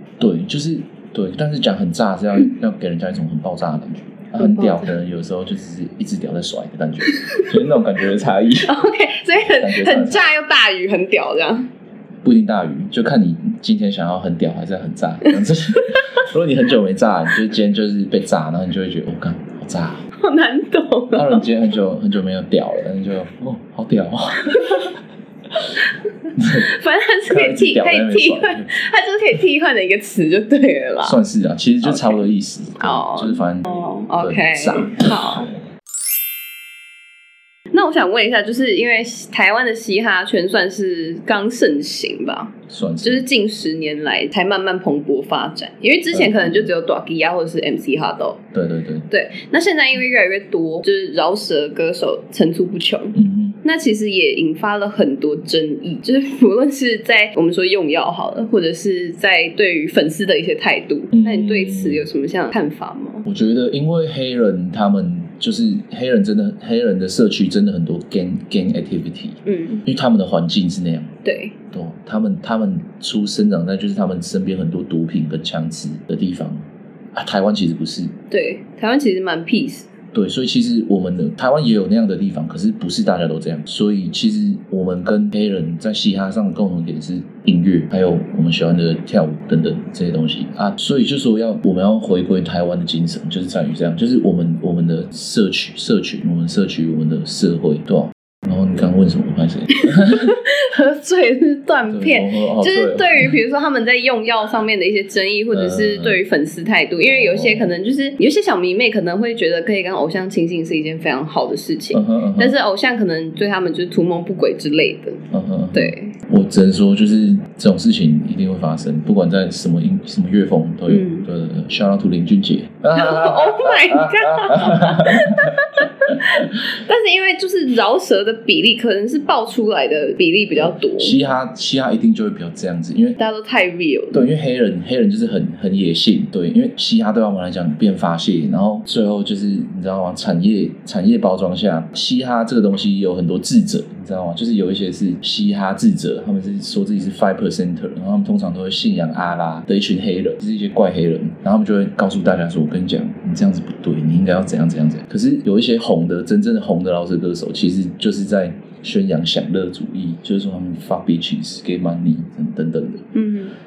对，就是对，但是讲很炸是要嗯要给人家一种很爆炸的感觉，啊、很屌的有时候就只是一直屌在甩的感觉， 就是那种感觉的差异， OK，所以感觉很上很炸又大于很屌这样。 不一定大于，就看你今天想要很屌还是很炸。这样子 如果你很久没炸，你就今天就是被炸，然后你就会觉得我靠、好炸啊。好难懂那如哦。果你今天很久很久没有屌了，你就哦好屌啊、 反正它是可看到一以只替屌可在那以边替甩换，它就是可以替换的一个词就对了啦。算是啊，其实就差不多意思。哦对就是反正哦对，OK，炸。好。那我想问一下，就是因为台湾的嘻哈圈算是刚盛行吧，算是就是近十年来才慢慢蓬勃发展。因为之前可能就只有 d o g 啊，或者是 MC 哈豆，对对对，对。那现在因为越来越多，就是饶舌歌手层出不穷。嗯嗯，那其实也引发了很多争议，就是不论是在我们说用药好了，或者是在对于粉丝的一些态度，嗯那你对此有什么样的看法吗？我觉得，因为黑人他们就是黑人，真的黑人的社区真的很多 gang gang activity，嗯，因为他们的环境是那样。对，对，他们他们出生长在就是他们身边很多毒品跟枪支的地方啊。台湾其实不是，对，台湾其实蛮 peace， 对，所以其实我们的台湾也有那样的地方，可是不是大家都这样。所以其实我们跟黑人在嘻哈上的共同点是音乐，还有我们喜欢的跳舞等等这些东西啊。所以就说要我们要回归台湾的精神，就是在于这样，就是我们我们的社区、社群、我们社区、我们的社会，对吧、然后你刚刚问什么？拍谁？喝醉是断片，对，我哦就是对哦嗯对于比如说他们在用药上面的一些争议，或者是对于粉丝态度，因为哦有一些可能就是有一些小迷妹可能会觉得可以跟偶像亲近是一件非常好的事情，嗯哼嗯哼但是偶像可能对他们就是图谋不轨之类的。嗯哼，嗯哼， 对，我只能说，就是这种事情一定会发生，不管在什么音什么乐风都有。嗯对对对，shout out to 林俊杰。 Oh my god！ god！但是因为就是饶舌的比例可能是爆出来的比例比较多，嘻哈嘻哈一定就会比较这样子，因为大家都太 real 了。对，因为黑人黑人就是很很野性，对，因为嘻哈对他们来讲变发泄，然后最后就是你知道吗？产业产业包装下，嘻哈这个东西有很多智者，你知道吗？就是有一些是嘻哈智者，他们是说自己是 five percenter，然后他们通常都会信仰阿拉的一群黑人，就是一些怪黑人，然后他们就会告诉大家说：“我跟你讲，你这样子不对，你应该要怎样怎样怎样。”可是有一些红的真正的红的饶舌歌手，其实就是在。宣扬享乐主义，就是说他们 fuck bitches、get money 等等等的，嗯，